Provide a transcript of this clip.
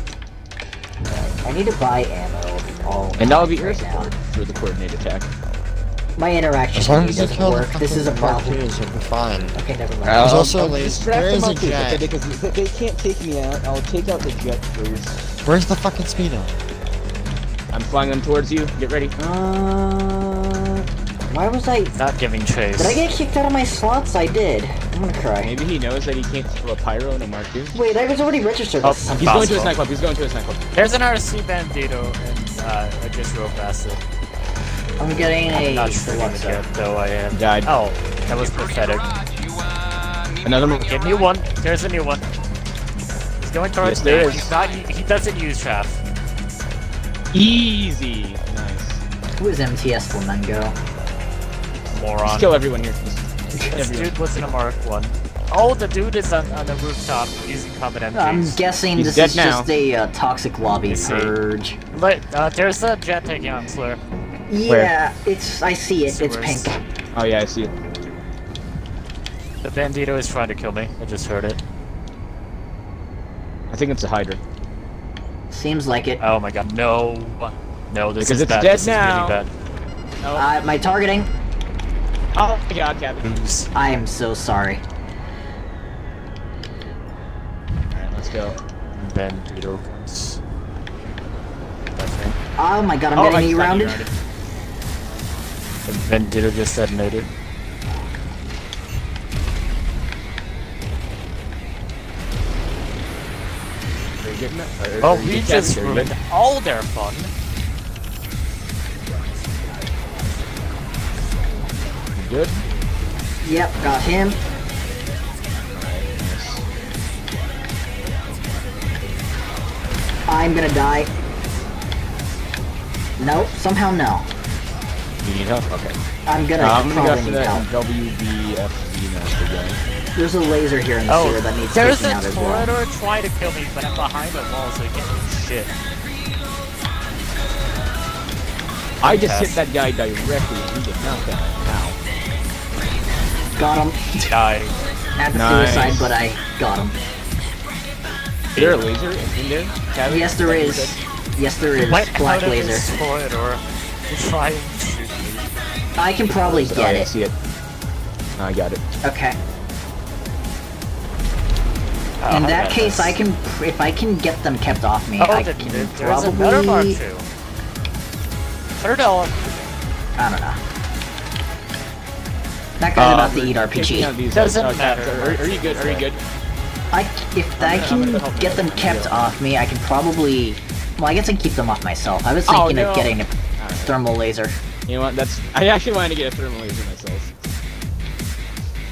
I need to buy ammo. All And that'll be right Earth now. for the coordinated attack. My interaction As long as you you doesn't kill the work. This is a problem. IIs, you'll be fine. Okay, never mind. There's Um, also I'll a laser- distract them a jet. okay, because they, they can't take me out. I'll take out the jet first. Where's the fucking speedo? I'm flying them towards you. Get ready. Uh, why was I? Not giving chase. Did I get kicked out of my slots? I did. I'm gonna cry. Maybe he knows that he can't throw a pyro in a Mark II. Wait, I was already registered. Oh, this. He's going to his nightclub. He's going to his nightclub. There's an RC Bandito, and uh, I just drove past it. I'm getting a I'm not sure deluxe yet, though I am. Died. Oh, that was pathetic. Another one. Okay, new one. There's a new one. He's going towards Yes, there me. is. He's not. He doesn't use chaff. Easy. Nice. Who is MTS Flamengo? Moron. Just kill everyone here. Just This everyone. dude was in a Mark one. Oh, the dude is on, on the rooftop using combat MPs. I'm guessing He's this is now. just a uh, toxic lobby I see. purge. But uh, there's a jet taking on Slur. Yeah, it's. I see it. It's Sewers. pink. Oh yeah, I see it. The Bandito is trying to kill me. I just heard it. I think it's a Hydra. Seems like it. Oh my god, no. No, this Because is it's bad. dead this now. is really bad. Uh, my targeting. Oh my god, Captain. Oops. I am so sorry. Alright, let's go. Bandito comes. That's me. Oh my god, I'm Oh, getting I e rounded. E-rounded. The Bandito just detonated. Are you getting that? Or- or- Oh, or we just Captain, ruined all their fun. Good? Yep, got him. I'm gonna die. Nope, somehow no. You need help? Okay. I'm gonna Uh, I'm gonna go probably after need help. that WBFD master guy. There's a laser here in the Oh, sewer that needs there's taking a out as well. Toreador trying to kill me, but I'm behind the wall, so he can't do shit. I just Yes. hit that guy directly and he did not die. Ow. Got him. Die. At the Nice. suicide, but I got him. Is there a laser in, in there? Kevin? Yes, there Like you is. said? Yes, there is. Went Black out laser. his Toreador to try and shoot me. I can probably Oh, get yeah, I it. see it. I got it. Okay. Oh, In that case, this. I can, if I can get them kept off me, Oh, I the, can the, there's another Mark probably. II. Third element. I don't know. That guy's about to Um, eat RPG. Doesn't guys. Oh, matter. Are, are you good? Are you good? I, if I I'm gonna- can gonna get them kept Yeah. off me, I can probably. Well, I guess I can keep them off myself. I was Oh, thinking no. of getting a thermal laser. You know what? That's. I actually wanted to get a thermal laser myself.